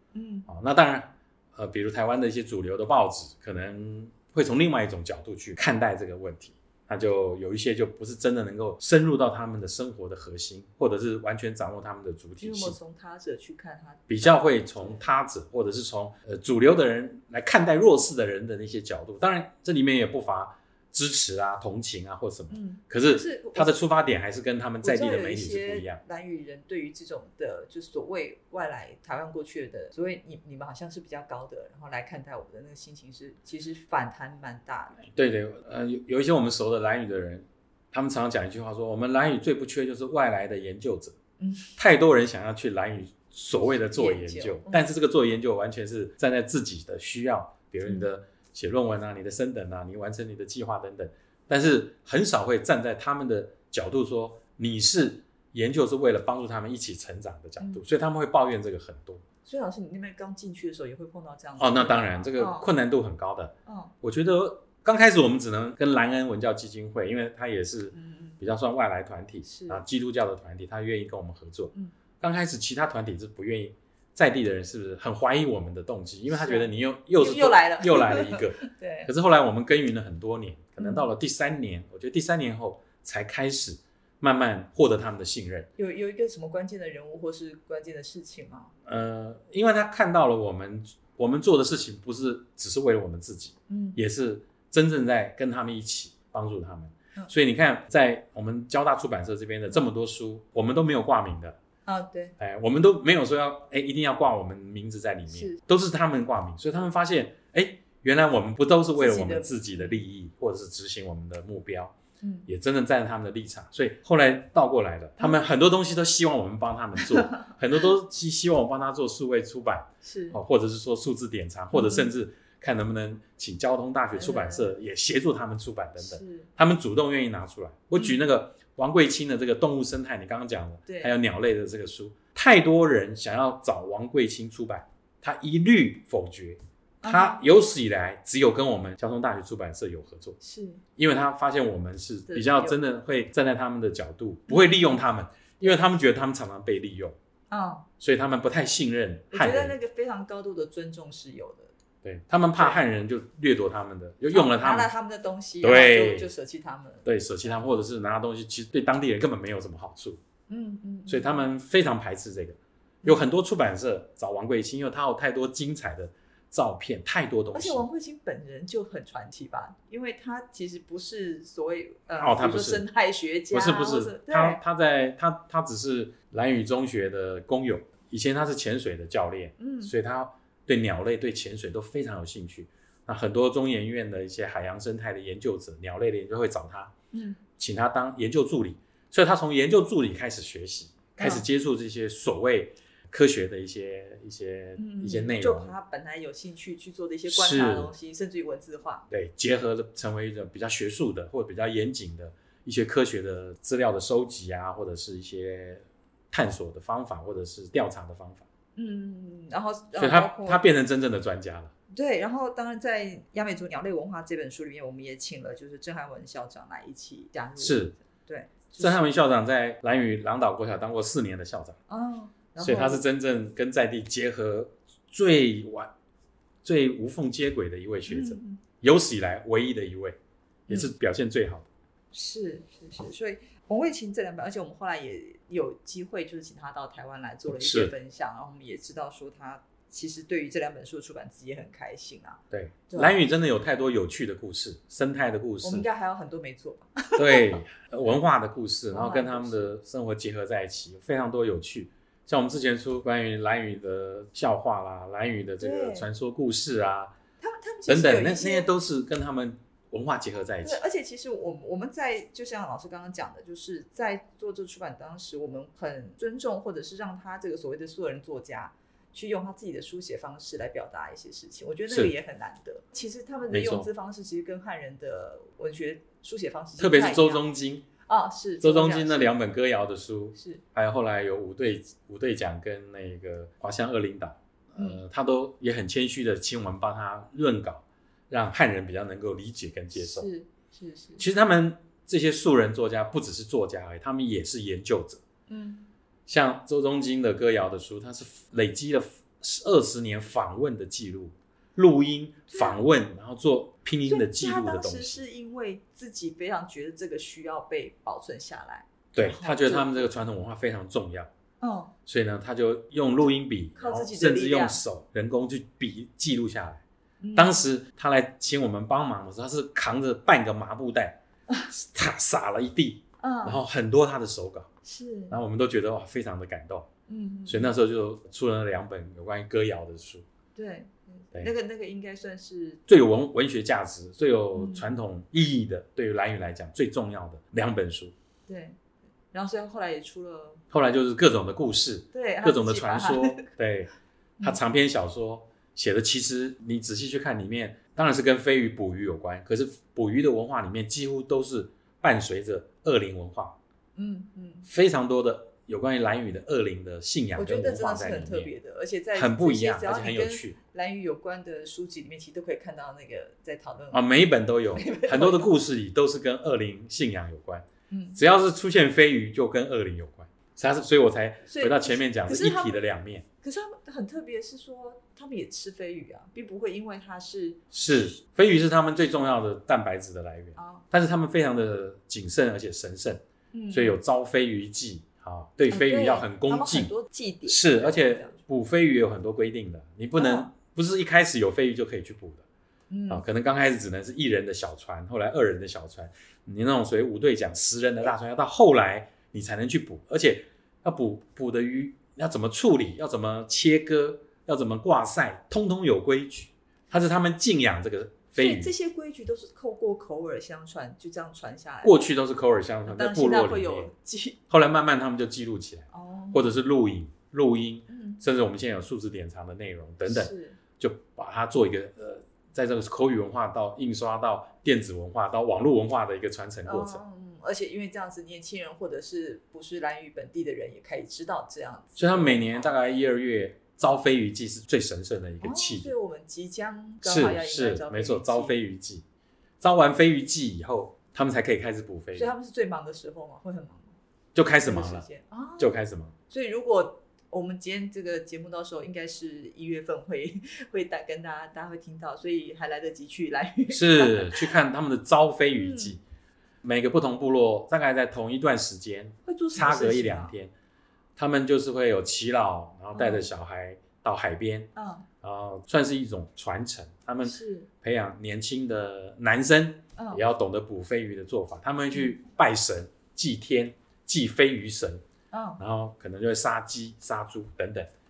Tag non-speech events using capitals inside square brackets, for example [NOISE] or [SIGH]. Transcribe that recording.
嗯啊。那当然，呃，比如台湾的一些主流的报纸，可能会从另外一种角度去看待这个问题。那就有一些就不是真的能够深入到他们的生活的核心，或者是完全掌握他们的主体因为我性们。从他者去看他，比较会从他者或者是从呃主流的人来看待弱势的人的那些角度。当然，这里面也不乏支持啊、同情啊或什么。嗯，可就是是我他的出发点还是跟他们在地我知的道有媒一体是不一样些。蓝屿人对于这种的，就是所谓外来台湾过去的，所谓你你们好像是比较高的，然后来看待我们的那个心情是，其实反弹蛮大的。对对，呃，有有一些我们熟的蓝语的人，他们常常讲一句话说：“我们蓝语最不缺就是外来的研究者。”嗯，太多人想要去蓝语所谓的做研研究究嗯，但是这个做研究完全是站在自己的需要，比如你的写论文啊、你的升等啊、你完成你的计划等等，但是很少会站在他们的角度说你是研究是为了帮助他们一起成长的角度，嗯所以他们会抱怨这个很多。所以老师，你那边刚进去的时候也会碰到这样的哦，那当然，这个哦困难度很高的。哦我觉得刚开始我们只能跟兰恩文教基金会，因为他也是嗯嗯比较算外来团体是啊，基督教的团体，他愿意跟我们合作。嗯，刚开始其他团体是不愿意，在地的人是不是很怀疑我们的动机？因为他是觉得你又又是又来了又来了一 [LAUGHS] 个。嗯，对可，是后来我们耕耘了很多年，可能到嗯了第三年，我觉得第三年后才开始慢慢获得他们的信任。有有一个什么关键的人物或是关键的事情吗？呃，因为他看到了我们我们做的事情不是只是为了我们自己，嗯，也是真正在跟他们一起帮助他们嗯。所以你看，在我们交大出版社这边的这么多书，我们都没有挂名的，啊，对，哎，我们都没有说要哎一定要挂我们名字在里面是，都是他们挂名，所以他们发现哎，原来我们不都是为了我自己们的自己的利益，或者是执行我们的目标，嗯，也真正站在他们的立场。所以后来倒过来了，他们很多东西都希望我们帮他们做，很多都希希望我帮他做数位出版，是哦，或者是说数字典藏，嗯或者甚至看能不能请交通大学出版社也协助他们出版等等，是，嗯他们主动愿意拿出来。我举那个王贵清的这个动物生态，你刚刚讲的，对还有鸟类的这个书，太多人想要找王贵清出版，他一律否决。嗯他有史以来只有跟我们交通大学出版社有合作，是因为他发现我们是对比较真的会站在他们的角度，不会利用他们，因为他们觉得他们常常被利用，啊，所以他们不太信任我汉觉人。得那个非常高度的尊重是有的，对他们怕汉人就掠夺他们的，就用了他拿们了，他们的东西，对然后就就舍弃他们了，对，舍弃他们，或者是拿东西，其实对当地人根本没有什么好处，嗯嗯，所以他们非常排斥这个。有很多出版社找王贵清，因为他有太多精彩的照片，太多东而西且。王慧清本人就很传奇吧，因为她其实不是所谓呃，哦她比如说不是生态学家，不是不或是者，他对，他在他他只是蓝屿中学的工友，以前他是潜水的教练，嗯，所以他对鸟类、对潜水都非常有兴趣。那很多中研院的一些海洋生态的研究者、鸟类的研究会找他，嗯请他当研究助理，所以他从研究助理开始学习，开嗯始接触这些所谓科学的一些一些、嗯，一些内就容把，他本来有兴趣去做的一些观察的东西，甚至于文字化，对，结合了成为一种比较学术的或者比较严谨的一些科学的资料的收集啊，或者是一些探索的方法，或者是调查的方法，嗯，然后所以然后他包括他变成真正的专家了。对，然后当然在《亚美族鸟类文化》这本书里面，我们也请了就是郑汉文校长来一起加入，是对，就是郑汉文校长在兰屿朗岛国小当过四年的校长。哦，然后所以他是真正跟在地结合最完、最无缝接轨的一位学者，嗯嗯有史以来唯一的一位，也是表现最好的。是是是，所以王卫勤这两本，而且我们后来也有机会，就是请他到台湾来做了一些是分享，然后我们也知道说他其实对于这两本书的出版自己也很开心啊。对，对蓝屿真的有太多有趣的故事，生态的故我们事应，该还有很多没做吧？ [LAUGHS] 对，呃文化的故事，文然化后跟他们的生活结合在一起，非常多有趣。像我们之前出关于蓝屿的笑话啦，蓝屿的这个对传说故事啊他们他们其等实等，有一那那些些都是跟他们文化结合在一起对，。而且其实我们我们在就像老师刚刚讲的，就是在做这出版当时，我们很尊重或者是让他这个所谓的素人作家。去用他自己的书写方式来表达一些事情，我觉得那个是也很难得。其实他们的没错用字方式其实跟汉人的文学书写方式不特别太是一周样中金，啊，是周中金那的两本歌谣的书，是还有后来有五队五队奖跟那个华夏二领导，嗯呃，他都也很谦虚的亲王帮他润稿，让汉人比较能够理解跟接受。是是是，其实他们这些素人作家不只是作家而已，他们也是研究者。嗯像周中金的歌谣的书，它是累积了二十年访问的记录、录音、访问，然后做拼音所的以记他录的当东时西。是因为自己非常觉得这个需要被保存下来，对好他觉得这他们这个传统文化非常重要，嗯，所以呢，他就用录音笔，靠然后自己的甚至力量用手人工去笔记录下来。嗯当时他来请我们帮忙的时候，他是扛着半个麻 [LAUGHS] 布袋，撒撒了一地，嗯，然后很多他的手稿，是然后我们都觉得哇，非常的感动。嗯，嗯所以那时候就出了两本有关于歌谣的书。对对那个那个应该算是最有文文学价值、最有嗯传统意义的，对于蓝宇来讲最重要的两本书。对，然后所以后来也出了后来就是各种的故事、对各种的传，他自己把 [LAUGHS] 说，对他长篇小说写的，其实你仔细去看里面，当然是跟飞鱼捕鱼有关，可是捕鱼的文化里面几乎都是伴随着恶灵文化，它嗯嗯，非常多的有关于蓝宇的恶灵的信仰我觉跟得文真的化是在很特里别面，的，而且在很不一样，这些只而要且很你有跟趣蓝宇有关的书籍里面，其实都可以看到那个在讨论啊！每一本 [LAUGHS] 都有本都有很多的故事里都是跟恶灵信仰有关。嗯，只要是出现飞鱼，就跟恶灵有关。它是，所以我才所以回到前面讲可的是一他体的两面。可是他们很特别，是说他们也吃飞鱼啊，并不会因为它是是飞鱼是他们最重要的蛋白质的来源，啊，但是他们非常的谨慎而且神圣，嗯，哎所以有招飞鱼祭啊，对飞鱼要很他恭们敬很。多祭典是，这而且样捕飞鱼有很多规定的，你不能哦不是一开始有飞鱼就可以去捕的嗯啊，可能刚开始只能是一人的小船，后来二人的小船，你那种所谓五队讲十人的大船，要到后来你才能去捕，而且要捕捕的鱼要怎么处理，要怎么切割，要怎么挂晒，通通有规矩。它是他们敬仰这个所飞以鱼这，些规矩都是透过口耳相传，就这样传下来。过去都是口耳相传，当然在部现在落会里有面，记后来慢慢他们就记录起来，哦，或者是录影、录音，嗯甚至我们现在有数字典藏的内容等等，是就把它做一个呃，在这个口语文化到印刷到电子文化到网络文化的一个传承过程。哦嗯，而且因为这样子，年轻人或者是不是兰屿本地的人也可以知道这样子。哦所以他们每年大概一二月招飞鱼季是最神圣的一个哦，季所以节，我们即将刚好要迎是来是飞没错，季招飞，鱼季，招完飞鱼季以后，他们才可以开始捕飞所鱼以，他们是最忙的时候嘛，会很忙吗，就开开始忙了，啊。就开始 [LAUGHS] 忙。所以如果我们今天这个节目到时候应该是一月份会会大跟大家大家会听到，所以还来得及去兰屿。是去看他们的招飞鱼季，嗯每个不同部落大概在同一段时间， [LAUGHS] 会做什么差隔事一情两啊，天，他们就是会有祈老，然后带着小孩到海边，嗯，然后算是一种传承。他们是，培养年轻的男生嗯也，要懂得捕飞鱼的做法，他们会去拜神、祭天、祭飞鱼神，嗯，然后可能就会杀鸡、杀猪等等